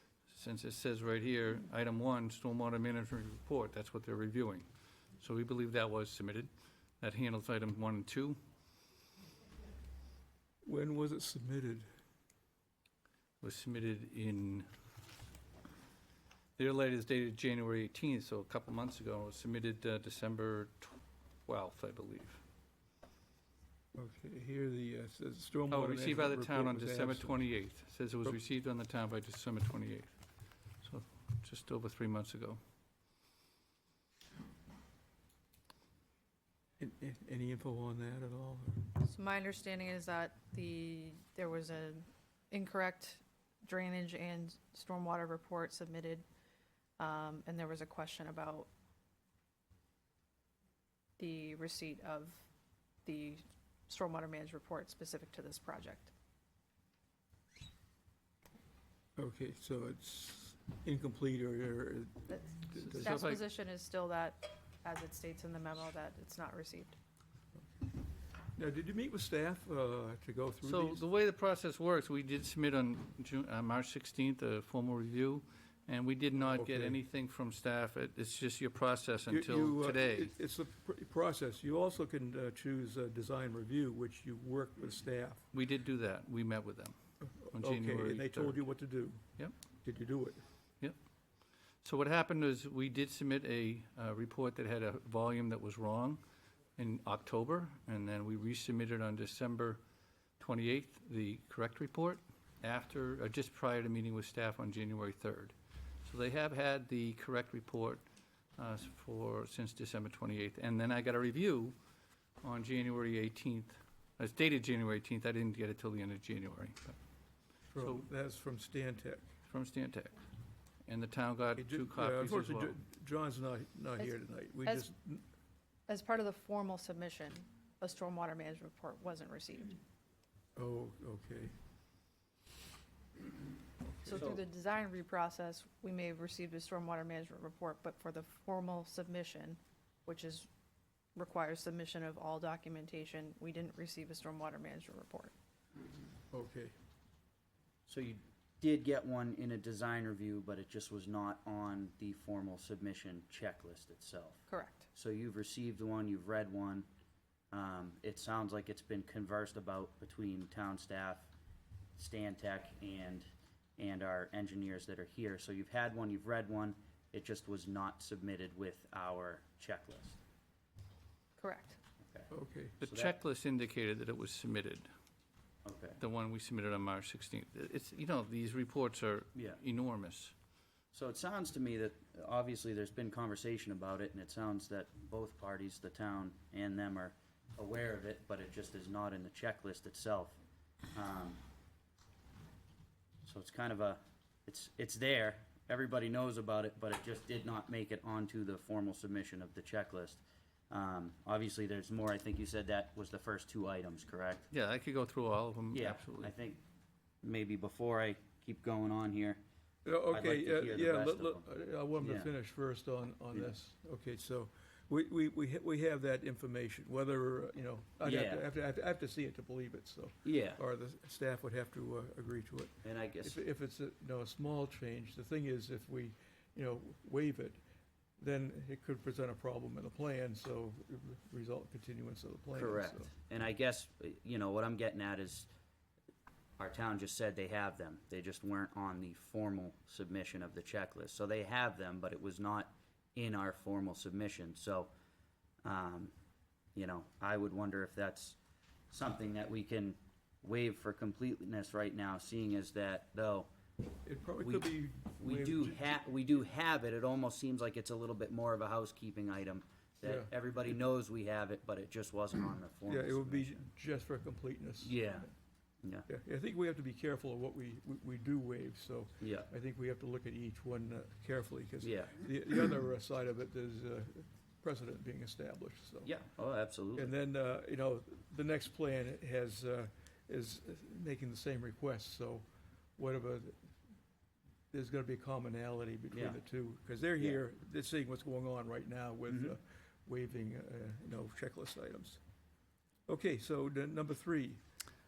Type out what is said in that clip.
since it says right here, item one, stormwater management report, that's what they're reviewing. So we believe that was submitted. That handles item one and two. When was it submitted? Was submitted in, their letter is dated January 18th, so a couple months ago. It was submitted uh, December 12th, I believe. Okay, here the, uh, says stormwater. Oh, received by the management town on report was December absent. 28th. Says it was Oop. received on the town by December 28th. So just over three months ago. An- an- Any info on that at all? So my understanding is that the, there was an incorrect drainage and stormwater report submitted, um, and there was a question about the receipt of the stormwater management report specific to this project. Okay, so it's incomplete or, or- uh, That's- d- does- that- Staff's position is still that, as it states in the memo, that it's not received. now, did you meet with staff, uh, to go So through the these? way the process works, we did submit on June, uh, March 16th, a formal review, and we did not get Okay. anything from staff. It- It's just your process You- until you, uh, today. it- It's the pr- process. You also can, uh, choose, uh, design review, which you worked with staff. We did do that. We met with them. On Okay, January and they third. told you what to do? Yep. Did you do it? So what happened is, we did submit a uh, report that had a volume that was wrong in October, and then we resubmitted on December 28th the correct report after, or just prior to meeting with staff on January 3rd. So they have had the correct report uh, s- for, since December 28th. And then I got a review on January 18th. It's dated January 18th. I didn't get it till the end of January, but From, So- that's from Stan Tech. from Stan Tech. And the town got Hey, Ju- two yeah, copies as well. unfortunately, Ju- John's not, not As- here tonight. We as- just, As part of the formal submission, a stormwater management report wasn't received. oh, okay. So through the design review process, we may have received a stormwater management report, but for the formal submission, which is, requires submission of all documentation, we didn't receive a stormwater management report. Okay, So you did get one in a design review, but it just was not on the formal submission checklist itself. Correct. So you've received one, you've read one. Um, it sounds like it's been conversed about between town staff, Stan Tech, and, and our engineers that are here. So you've had one, you've read one, it just was not submitted with our checklist. Correct. Okay, okay. The So that- checklist indicated that it was submitted, okay. the one we submitted on March 16th. It's, you know, these reports are Yeah. enormous. So it sounds to me that, obviously, there's been conversation about it, and it sounds that both parties, the town and them, are aware of it, but it just is not in the checklist itself. Um, So it's kind of a, it's, it's there, everybody knows about it, but it just did not make it onto the formal submission of the checklist. Um, Obviously, there's more, I think you said that was the first two items, correct? Yeah, I could go through all of them, Yeah, I absolutely. think, maybe before I keep going on here, Yeah, Uh, Okay, like to yeah, hear the yeah, rest let- of let- uh, I I want him to Yeah. finish first on, on Yeah. this. Okay, so we, we, we ha- we have that information, whether, uh, you know, I'd have to- Yeah. have to, have to, I have to see it to believe it, so. yeah, Or the staff would have to uh, agree to it. and I guess. If, if it's, a you know, a small change, the thing is, if we, you know, waive it, then it could present a problem in the plan, so it would result continuance of the plan. so. Correct. And I guess, you know, what I'm getting at is, our town just said they have them. They just weren't on the formal submission of the checklist. So they have them, but it was not in our formal submission. So, um, you know, I would wonder if that's something that we can waive for completeness right now, seeing as that, though, It probably We- could be. we waived do ju- ha, we do have it, it almost seems like it's a little bit more of a housekeeping item, Yeah. that everybody knows we have it, but it just wasn't on the formal Yeah, submission. it would be just for completeness. Yeah, yeah, Yeah, I think we have to be careful of what we, we- we do waive, so yeah, I think we have to look at each one uh, carefully, because yeah, the, the other uh, side of it, there's uh, precedent being established, so. yeah, oh, absolutely. And then, uh, you know, the next plan has, uh, is making the same request, so whatever, there's gonna be a commonality between Yeah. the two, because they're Yeah. here, they're seeing what's going on right now with Mhm. uh, waiving, uh, you know, checklist items. Okay, so the number three.